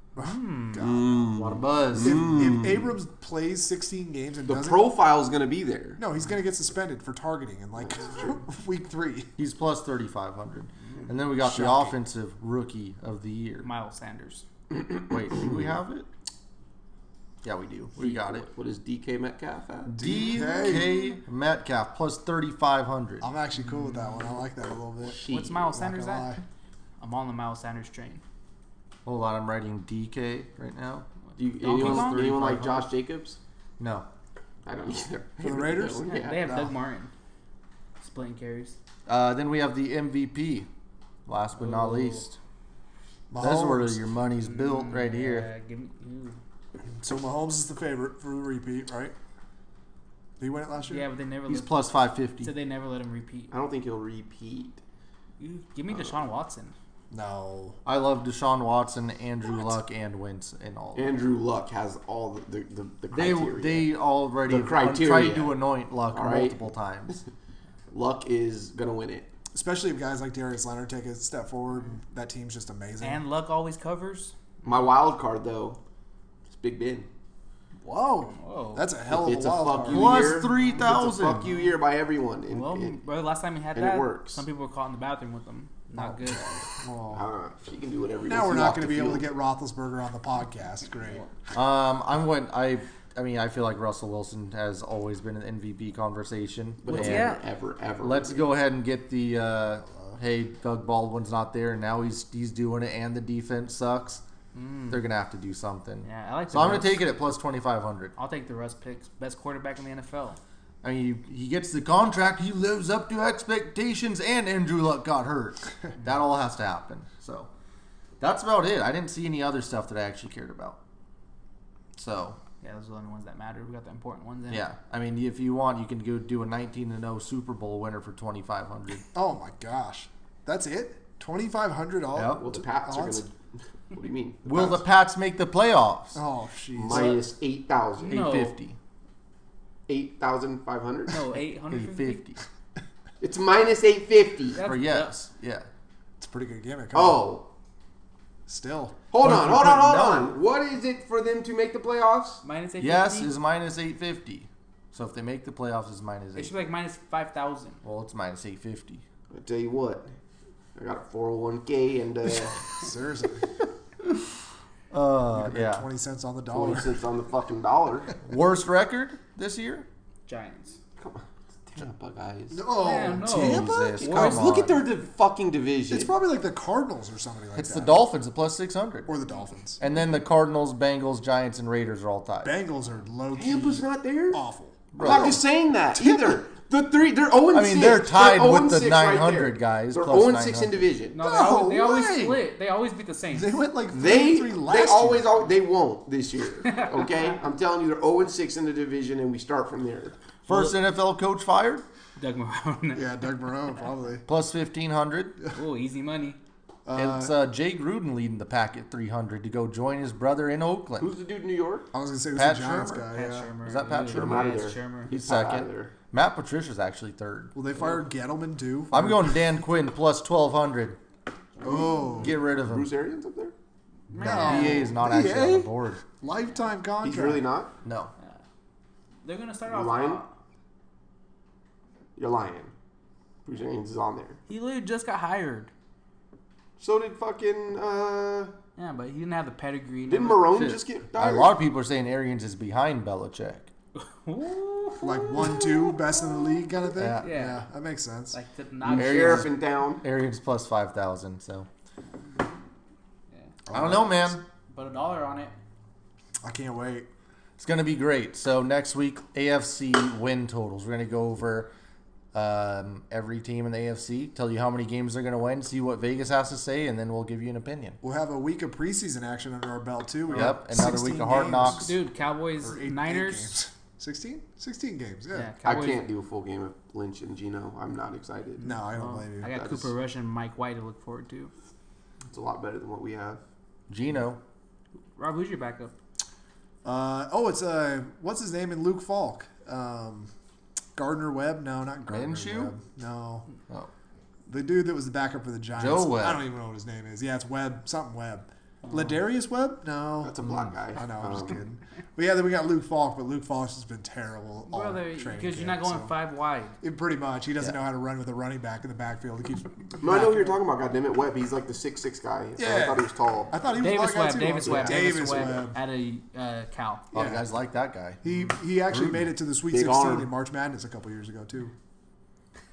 What a buzz. if, if Abrams plays 16 games and The doesn't, profile's gonna be there. no, he's gonna get suspended for targeting in like week three. He's plus thirty five hundred. And then we got the Shocking. offensive rookie of the year. Miles Sanders. Wait, do we have it? Yeah, we do. We got it. What is DK Metcalf at? DK Metcalf plus thirty five hundred. I'm actually cool with that one. I like that a little bit. Gee, What's Miles Not Sanders gonna at? lie. I'm on the Miles Sanders train. Hold on, I'm writing DK right now. Do you, Donkey anyone, Kong? anyone like Josh Jacobs? No. I don't either. For the Raiders? Yeah, they Yeah. have Doug Martin splitting carries. Uh, then we have the MVP. Last but not Oh. least, that's where Mahomes. your money's built right here. Mm, Yeah, give me. Ooh. So Mahomes is the favorite for the repeat, right? Did he win it last year? Yeah, but they never. He's let, plus five fifty. said they never let him repeat. I don't think he'll repeat. Ooh, give me Deshaun Watson. No. I love Deshaun Watson, Andrew Luck, and Wentz and all. of them. Andrew Luck has all the the, the, the They criteria. they already The have criteria. tried to anoint Luck All right. multiple times. Luck is gonna win it. Especially if guys like Darius Leonard take a step forward. and That team's just amazing. And Luck always covers. My wild card though, is Big Ben. Whoa. Whoa. That's a hell of It's a a wild fuck card. you Plus year. It's a 3,000. fuck you year by everyone. And, Well, and- bro, last time we had and it that, works. some people were caught in the bathroom with them. Not good. Oh. I don't know. She can do whatever. Now we're not going to be able to get Roethlisberger on the podcast. Great. um, I'm going. I I mean, I feel like Russell Wilson has always been an MVP conversation. But And ever, yeah. ever, ever. Let's go ahead and get the uh, hey Doug Baldwin's not there, and now he's he's doing it, and the defense sucks. They're gonna have to do something. Yeah, I like. So the I'm gonna Russ. take it at plus twenty five hundred. I'll take the Russ picks. Best quarterback in the NFL. I mean, he, he gets the contract, he lives up to expectations, and Andrew Luck got hurt. that all has to happen. So that's about it. I didn't see any other stuff that I actually cared about. So Yeah, those are the only ones that matter. We got the important ones in. yeah, I mean, if you want, you can go do a 19 and 0 Super Bowl winner for 2500. Oh my gosh. That's it? $2,500? Yep. Well, the Pats are Odds? gonna. What do you mean? Will the Pats make the playoffs? Oh, jeez. minus eight thousand? No. 850. Eight thousand five hundred. No, eight hundred fifty. 850. It's minus eight fifty. Or yes, yeah. It's a pretty good gimmick. huh? Oh, Still. hold Well, on, if hold you on, put hold none- on. What is it for them to make the playoffs? Minus eight. Yes is minus 850. So if they make the playoffs, it's minus It should 8. be like minus five thousand. Well, it's minus 850. I tell you what, I got a four hundred one k and uh, Seriously. Uh, yeah. 20 cents on the dollar. twenty cents on the fucking dollar. Worst record this year? Giants. Come on, it's Tampa guys. Oh, Man, no. Tampa? Jesus, Guys, come look at on. their div- fucking division. It's probably like the Cardinals or somebody like It's that. the Dolphins at plus 600. Or the Dolphins. And then the Cardinals, Bengals, Giants, and Raiders are all tied. Bengals are low key Tampa's not there. awful. I'm not just saying that either. The three, they're zero and I mean, six. they're tied with 0 and the six right 900 there. guys, They're plus zero and six in 900. division. No, they, No always, they always way. split. They always beat the Saints. They went like They, 3 last they year. always, al they won't this year. Okay, I'm telling you, they're zero and six in the division, and we start from there. First NFL coach fired, Doug Marone. Yeah, Doug Marone, probably. plus 1500. Oh, easy money. it's uh, Jay Gruden leading the pack at 300 to go join his brother in Oakland. Who's the dude in New York? I was going to say it was Pat the Giants Shermer? guy. Pat yeah. Shermer. Is that Pat Ooh, Shermer? I'm out of yes, there. Shermer. He's Out of second. there. Matt Patricia's actually third. Well, they fired Gettleman too. I'm going Dan Quinn plus 1,200. Oh, Get rid of him. Bruce Arians up there? No, EA is not actually on EA? the board. lifetime contract. He's really not. No. They're gonna start You're off. lying. You're lying. Bruce Arians is on there. He literally just got hired. So did fucking. uh Yeah, but he didn't have the pedigree. Didn't Never- Marone Shit. just get A hired? lot of people are saying Arians is behind Belichick. Ooh. like one, two, best in the league kind of thing. Yeah. Yeah. that makes sense. like to not. Sheriff and down. Arians plus 5,000, so. I don't know, man. Put a dollar on it. I can't wait. It's going to be great. So next week, AFC win totals. We're going to go over um, every team in the AFC, tell you how many games they're going to win, see what Vegas has to say, and then we'll give you an opinion. We'll have a week of preseason action under our belt too. We Yep, got another 16 week of hard games. knocks. Dude, Cowboys, Or eight- eight Niners. games. 16? 16 games. Yeah. Yeah, I Cowboys. um, can't do a full game of Lynch and Gino. I'm not excited. No, I don't blame you. I got That's- Cooper Rush and Mike White to look forward to. It's a lot better than what we have. Gino. Rob, who's your backup? Uh, oh, it's uh, what's his name in Luke Falk? Um, Gardner Webb? No, not Gardner Minshew? Webb. No, Oh. the dude that was the backup for the Giants. Joe Webb. I don't even know what his name is. Yeah, it's Webb. Something Webb. Ladarius Webb? No, That's a black guy. I know. I'm just Um, kidding. But yeah, then we got Luke Falk, but Luke Falk's has been terrible. all Brother, training because you're not camp, going so- five wide. It- pretty much, he doesn't know how to run with a running back in the backfield. He keeps. No, I know what you're talking about. God damn it, Webb. He's like the six six guy. Yeah. I Yeah. thought he was tall. I thought he was a Davis black guy, Webb, too, Davis honestly. Webb, Davis Davis Webb at a uh, A Cal. lot Yeah. of guys like that guy. He he actually made it to the Sweet Big 16 arm. in March Madness a couple years ago too.